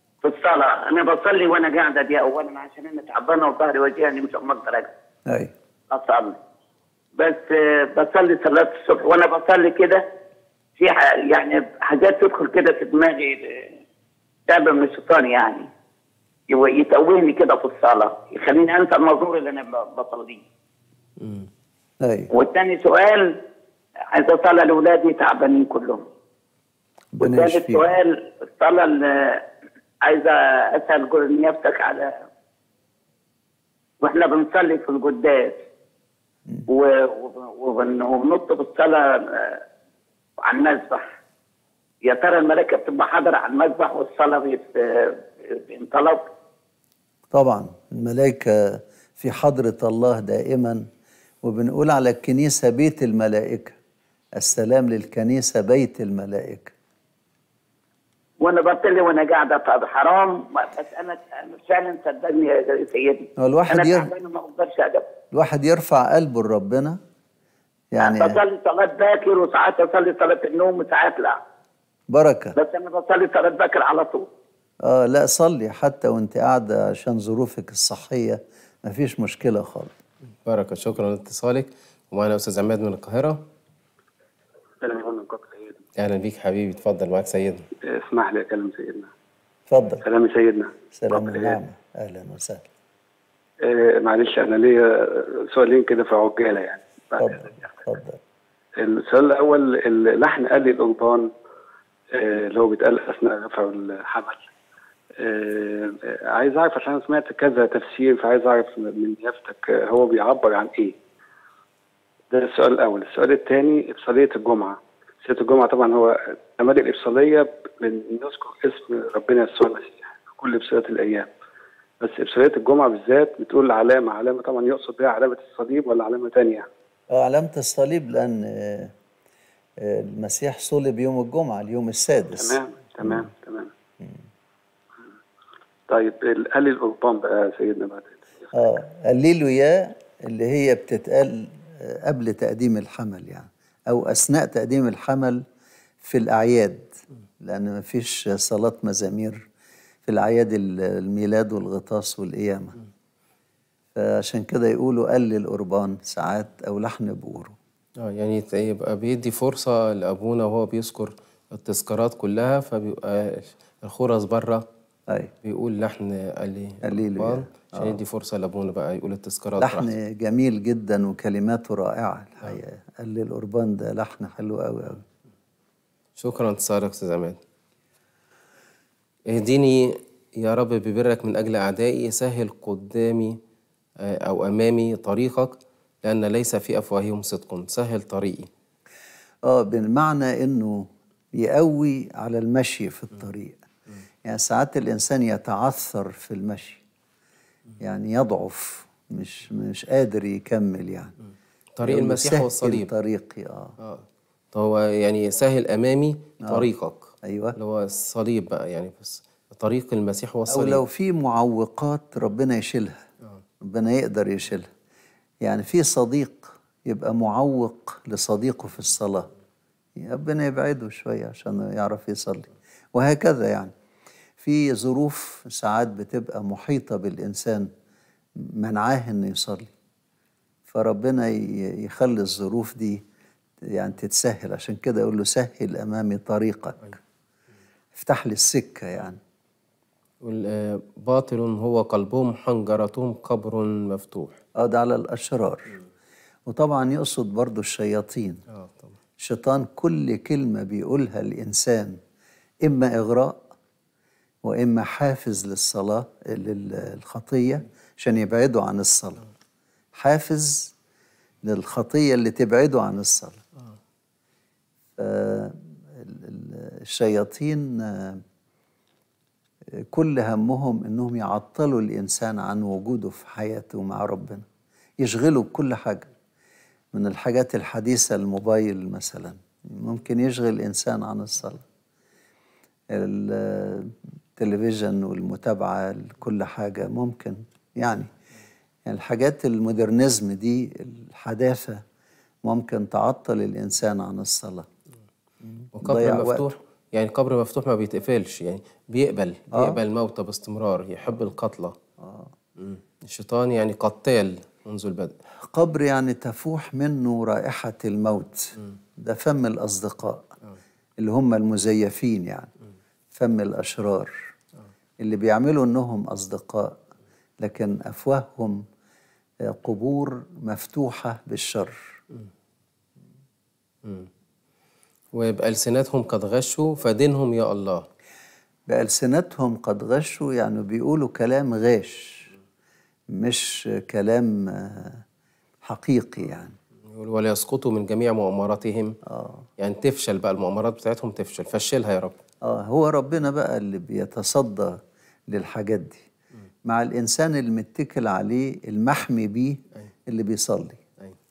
في الصلاة. أنا بصلي وأنا قاعدة دي اولا عشان أنا تعبانه وظهري وجعني مش ما أقدر أقعد. أي. أصلي. بس آه، بصلي صلاة الصبح. وأنا بصلي كده في يعني حاجات تدخل كده في دماغي تعب من الشيطان يعني. يو- يتوهني كده في الصلاة يخليني أنسى المزمور اللي أنا بصليه اي والثاني سؤال عايز اصلي لاولادي تعبانين كلهم. والثالث سؤال الصلاه اللي عايزه أسأل نيابتك على وإحنا بنصلي في القداس وبنط بالصلاه آه، على المذبح يا ترى الملائكه بتبقى حاضرة على المذبح والصلاة بينطلق؟ طبعا الملائكة في حضرة الله دائما وبنقول على الكنيسة بيت الملائكة. السلام للكنيسة بيت الملائكة. وأنا بصلي وأنا قاعدة طب حرام؟ بس أنا فعلا صدقني يا سيدي. هو الواحد أنا ير- تعبان وما أقدرش أقف. الواحد يرفع قلبه لربنا؟ يعني بصلي صلاة باكر وساعات أصلي صلاة النوم وساعات لا. بركة. بس أنا بصلي صلاة باكر على طول. آه لا صلي حتى وأنت قاعدة عشان ظروفك الصحية. مفيش مشكلة خالص. بركة شكرا لاتصالك. ومعنا أستاذ عماد من القاهرة. السلام عليكم سيدنا أهلا بيك حبيبي. اتفضل معاك سيدنا. اسمح لي أكلم سيدنا. اتفضل. سلام سيدنا. سلام رب ونعمة أهلا وسهلا. آه معلش أنا ليا سؤالين كده في عجالة يعني. اتفضل. اتفضل. السؤال الأول اللحن قال لي القربان آه، اللي هو بيتقال أثناء رفع الحمل. آه، عايز أعرف عشان سمعت كذا تفسير فعايز أعرف من نيافتك هو بيعبر عن إيه. ده السؤال الأول. السؤال الثاني ابصاليه الجمعة. ابصاليه الجمعة طبعا هو اعمال الابصاليه بنذكر اسم ربنا يسوع المسيح في كل ابصاليات الأيام. بس ابصاليه الجمعة بالذات بتقول علامة علامة طبعا يقصد بها علامة الصليب ولا علامة ثانية آه علامة الصليب لأن المسيح صلب يوم الجمعة اليوم السادس. تمام تمام تمام. طيب ال- قال القربان بقى يا سيدنا بعد. آه هللويا اللي هي بتتقال آه، قبل تقديم الحمل يعني أو أثناء تقديم الحمل في الأعياد لأن ما فيش صلاة مزامير في الأعياد ال- الميلاد والغطاس والقيامة. فعشان كده يقولوا قل القربان ساعات أو لحن بقوره. آه يعني يبقى بيدي فرصة لأبونا وهو بيذكر التذكارات كلها فبيبقى الخرس بره. اي بيقول لحن قال هللويا. لي عشان يدي فرصة لأبونا بقى يقول التذكارات براحته. لحن جميل جدا وكلماته رائعة. الحقيقة. قل القربان ده لحن حلو قوي قوي شكرا اتصالك أستاذ عماد. اهديني يا رب ببرك من أجل أعدائي سهل قدامي آه، أو أمامي طريقك لأن ليس في أفواههم صدق. سهل طريقي. آه بالمعنى إنه يقوي على المشي في الطريق. يعني ساعات الإنسان يتعثر في المشي. يعني يضعف مش مش قادر يكمل يعني. طريق المسيح سهل هو الصليب طريقي آه. آه. هو يعني سهل أمامي طريقك. أيوه. اللي هو الصليب بقى يعني بس طريق المسيح هو أو لو في معوقات ربنا يشيلها. ربنا يقدر يشيلها. يعني في صديق يبقى معوق لصديقه في الصلاة. ربنا يبعده شوية عشان يعرف يصلي. وهكذا يعني. في ظروف ساعات بتبقى محيطة بالإنسان منعاه إنه يصلي. فربنا يخلي الظروف دي يعني تتسهل. عشان كده يقول له سهل أمامي طريقك. افتح لي السكة يعني. باطل هو قلبهم حنجرتهم قبر مفتوح. آه ده على الأشرار. وطبعا يقصد برضو الشياطين. آه طبعا. الشيطان كل كلمة بيقولها الإنسان إما إغراء وإما حافز للصلاة للخطية عشان يبعده عن الصلاة. حافز للخطية اللي تبعده عن الصلاة. فالشياطين كل همهم إنهم يعطلوا الإنسان عن وجوده في حياته مع ربنا يشغلوا بكل حاجة. من الحاجات الحديثة الموبايل مثلا ممكن يشغل الإنسان عن الصلاة. التلفزيون والمتابعة لكل حاجة ممكن. يعني الحاجات المودرنزم دي الحداثة ممكن تعطل الإنسان عن الصلاة. ضيع وقبر. مفتوح. يعني قبر مفتوح ما بيتقفلش يعني بيقبل آه. بيقبل الموتى باستمرار يحب القتلى. مم. الشيطان يعني قتال منذ البدء. قبر يعني تفوح منه رائحة الموت. ده فم الأصدقاء اللي هم المزيفين يعني فم الأشرار. اللي بيعملوا إنهم أصدقاء لكن أفواههم آه، قبور مفتوحة بالشر. وبألسنتهم قد غشوا فدينهم يا الله. بألسنتهم قد غشوا يعني بيقولوا كلام غاش مش كلام آه، حقيقي يعني. يقول ولا يسقطوا من جميع مؤامراتهم. آه. يعني تفشل بقى المؤامرات بتاعتهم تفشل فشلها يا رب. آه هو ربنا بقى اللي بيتصدى للحاجات دي. مع الإنسان المتكل عليه المحمي بيه اللي بيصلي. أيوة.